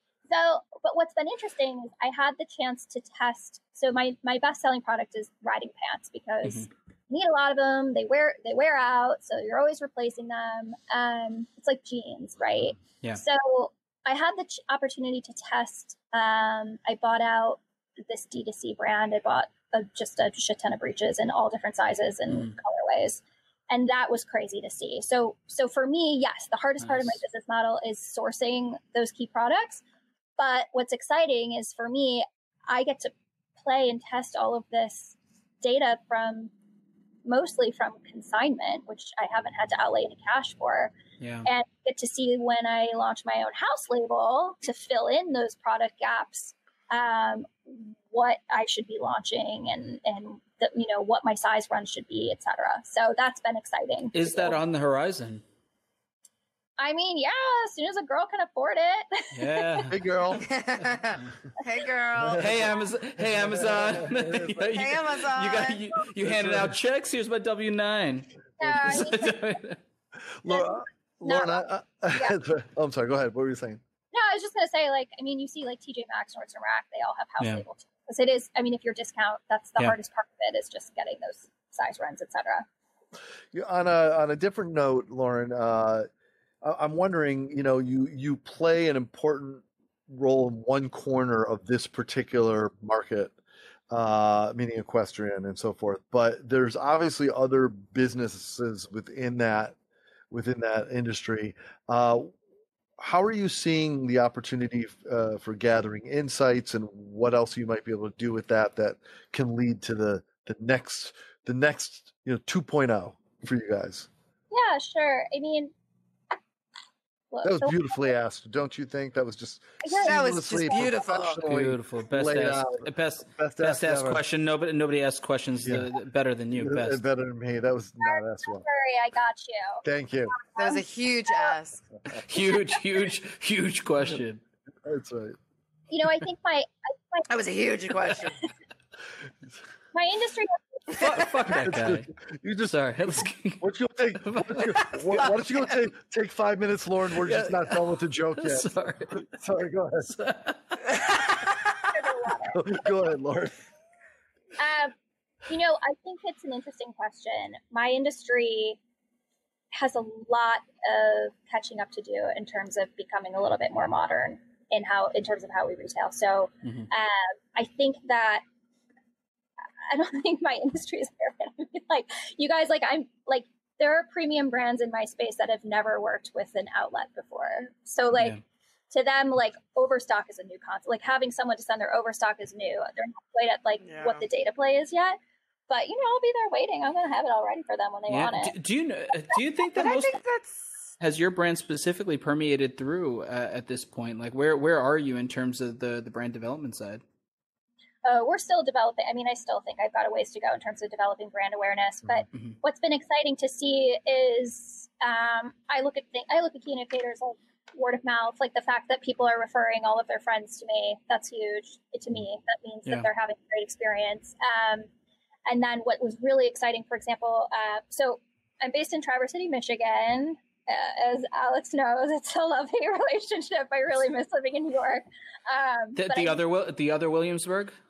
So, but what's been interesting is I had the chance to test. So my my best selling product is riding pants because mm-hmm. you need a lot of them. They wear they wear out, so you're always replacing them. Um, it's like jeans, right? Yeah. So I had the ch- opportunity to test. Um, I bought out this D2C brand. I bought a, just a shit ton of breeches in all different sizes and mm. colorways and that was crazy to see so so for me yes the hardest nice. part of my business model is sourcing those key products but what's exciting is for me, I get to play and test all of this data from mostly from consignment, which I haven't had to outlay any cash for. Yeah. And get to see when I launch my own house label to fill in those product gaps, um, what I should be launching and and the, you know what my size run should be, etc. So that's been exciting. Is that on the horizon? I mean, yeah, as soon as a girl can afford it. Yeah. hey, girl. hey, girl. Hey, Amazon. Hey, Amazon. you, hey, Amazon. You got you, you handed out checks. Here's my W nine. Yeah. Laura, Lauren, I, I, yeah. oh, I'm sorry. Go ahead. What were you saying? No, I was just gonna say, like, I mean, you see, like TJ Maxx, Nordstrom Rack, they all have house yeah. label because it is. I mean, if you're discount, that's the yeah. hardest part of it is just getting those size runs, etc. On a on a different note, Lauren, uh, I'm wondering, you know, you you play an important role in one corner of this particular market, uh, meaning equestrian and so forth. But there's obviously other businesses within that within that industry. Uh, how are you seeing the opportunity uh, for gathering insights and what else you might be able to do with that that can lead to the the next the next you know 2.0 for you guys yeah sure i mean that was beautifully asked, don't you think? That was just that was just beautiful, beautiful. Best asked, best best, best asked question. Nobody nobody asked questions yeah. the, better than you. Best. better than me. That was not asked well. Sorry, I got you. Thank you. That was a huge ask. huge, huge, huge question. That's right. You know, I think my, my that was a huge question. my industry fuck, fuck that guy. You just sorry. Let's... What you take? What you, why don't you go take take five minutes, Lauren? We're just not done with the joke yet. Sorry. Sorry. Go ahead. go ahead, Lauren. Um, you know, I think it's an interesting question. My industry has a lot of catching up to do in terms of becoming a little bit more modern in how in terms of how we retail. So mm-hmm. um, I think that I don't think my industry is there. I mean, like you guys, like I'm like there are premium brands in my space that have never worked with an outlet before. So like yeah. to them, like overstock is a new concept. Like having someone to send their overstock is new. They're not quite at like yeah. what the data play is yet. But you know, I'll be there waiting. I'm gonna have it all ready for them when they yeah. want it. Do, do you know? Do you think that most? Think that's has your brand specifically permeated through uh, at this point? Like, where where are you in terms of the the brand development side? Uh, we're still developing. I mean, I still think I've got a ways to go in terms of developing brand awareness. But mm-hmm. what's been exciting to see is um, I look at th- I look at key indicators like word of mouth, like the fact that people are referring all of their friends to me. That's huge to me. That means yeah. that they're having a great experience. Um, and then what was really exciting, for example, uh, so I'm based in Traverse City, Michigan. Uh, as Alex knows, it's a lovely relationship. I really miss living in New York. Um, the, the other the other Williamsburg.